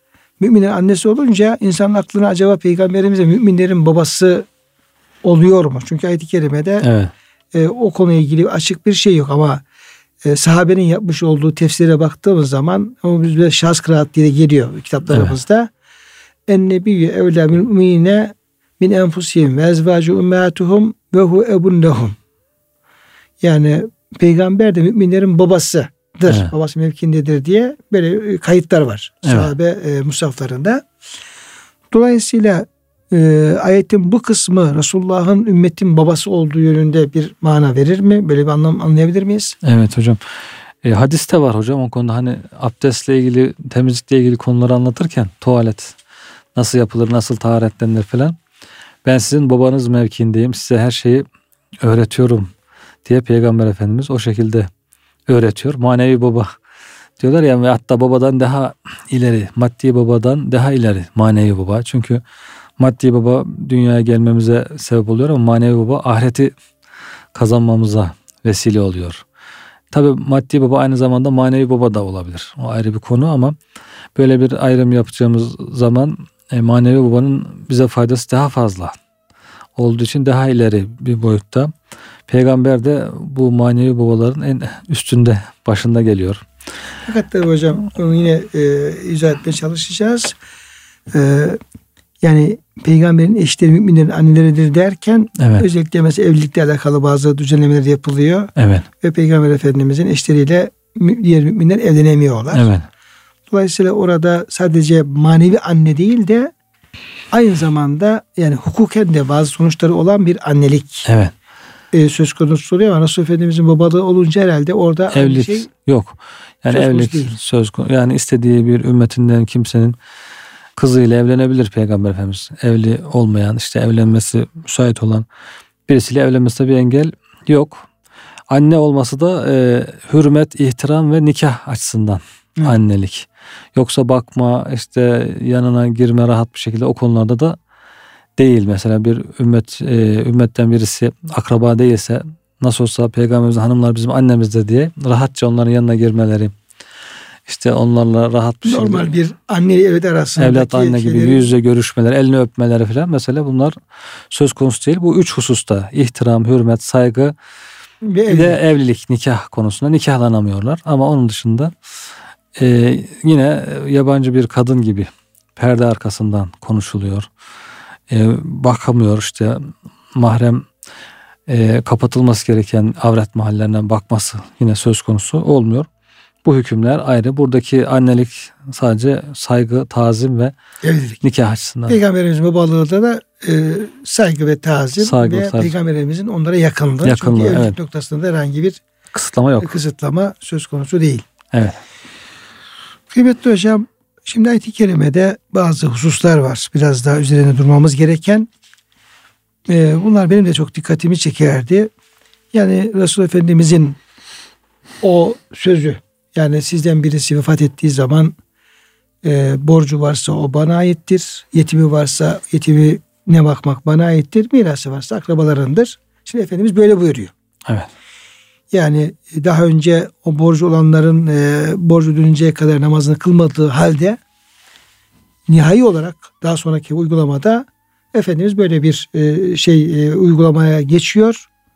müminin annesi olunca insanın aklına acaba peygamberimiz de müminlerin babası oluyor mu? Çünkü ayet-i kerimede Evet. e, o konuyla ilgili açık bir şey yok ama e, sahabenin yapmış olduğu tefsire baktığımız zaman o bizde şahs kıraat diye geliyor kitaplarımızda. En nebiyyü evlâ bil müminine min enfusihim ve ezvâcu ummâtuhum ve hu ebun lehum. Yani peygamber de müminlerin babasıdır. Evet. Babası mevkindedir diye böyle e, kayıtlar var. Evet. Sahabe e, musaflarında. Dolayısıyla e, ayetin bu kısmı Resulullah'ın ümmetin babası olduğu yönünde bir mana verir mi? Böyle bir anlam anlayabilir miyiz? Evet hocam. E, hadiste var hocam o konuda hani abdestle ilgili temizlikle ilgili konuları anlatırken tuvalet nasıl yapılır nasıl taharetlenilir falan. Ben sizin babanız mevkiindeyim size her şeyi öğretiyorum diye Peygamber Efendimiz o şekilde öğretiyor. Manevi baba diyorlar ya ve hatta babadan daha ileri maddi babadan daha ileri manevi baba. Çünkü maddi baba dünyaya gelmemize sebep oluyor ama manevi baba ahireti kazanmamıza vesile oluyor. Tabi maddi baba aynı zamanda manevi baba da olabilir. O ayrı bir konu ama böyle bir ayrım yapacağımız zaman e, manevi babanın bize faydası daha fazla olduğu için daha ileri bir boyutta. Peygamber de bu manevi babaların en üstünde başında geliyor. Fakat tabii hocam onu yine e, izah etmeye çalışacağız. E, yani peygamberin eşleri müminlerin anneleridir derken Evet. özellikle mesela evlilikle alakalı bazı düzenlemeler yapılıyor. Evet. Ve peygamber efendimizin eşleriyle diğer müminler evlenemiyorlar. Evet. Dolayısıyla orada sadece manevi anne değil de aynı zamanda yani hukuken de bazı sonuçları olan bir annelik Evet. E, söz konusu oluyor ama Resul Efendimizin babalığı olunca herhalde orada Evlilik şey yok. Yani söz evlilik değil. söz konusu. Yani istediği bir ümmetinden kimsenin kızıyla evlenebilir Peygamber Efendimiz. Evli olmayan işte evlenmesi müsait olan birisiyle evlenmesine bir engel yok. Anne olması da e, hürmet, ihtiram ve nikah açısından Hı. annelik. Yoksa bakma işte yanına girme rahat bir şekilde o konularda da değil. Mesela bir ümmet e, ümmetten birisi akraba değilse nasıl olsa peygamberimizin hanımlar bizim annemizdir diye rahatça onların yanına girmeleri işte onlarla rahat bir normal bir anne evlat arasındaki evlat anne gibi şeyleri- yüz yüze görüşmeler, elini öpmeleri falan mesela bunlar söz konusu değil. Bu üç hususta ihtiram, hürmet, saygı ve bir evlilik. de evlilik, nikah konusunda nikahlanamıyorlar. Ama onun dışında e, yine yabancı bir kadın gibi perde arkasından konuşuluyor. E, bakamıyor işte mahrem e, kapatılması gereken avret mahallerine bakması yine söz konusu olmuyor. Bu hükümler ayrı. Buradaki annelik sadece saygı, tazim ve evlilik. nikah açısından. Peygamberimizin babalığında da e, saygı ve tazim Saygı, ve saygı. peygamberimizin onlara yakınlığı. Yakınlığı, Çünkü evlilik evet. noktasında herhangi bir Kısıtlama yok. kısıtlama söz konusu değil. Evet. Kıymetli hocam şimdi ayet-i kerimede bazı hususlar var. Biraz daha üzerine durmamız gereken. E, bunlar benim de çok dikkatimi çekerdi. Yani Resul Efendimizin o sözü yani sizden birisi vefat ettiği zaman e, borcu varsa o bana aittir. Yetimi varsa yetimi ne bakmak bana aittir. Mirası varsa akrabalarındır. Şimdi Efendimiz böyle buyuruyor. Evet. Yani daha önce o borcu olanların e, borcu ödeninceye kadar namazını kılmadığı halde nihai olarak daha sonraki uygulamada Efendimiz böyle bir e, şey e, uygulamaya geçiyor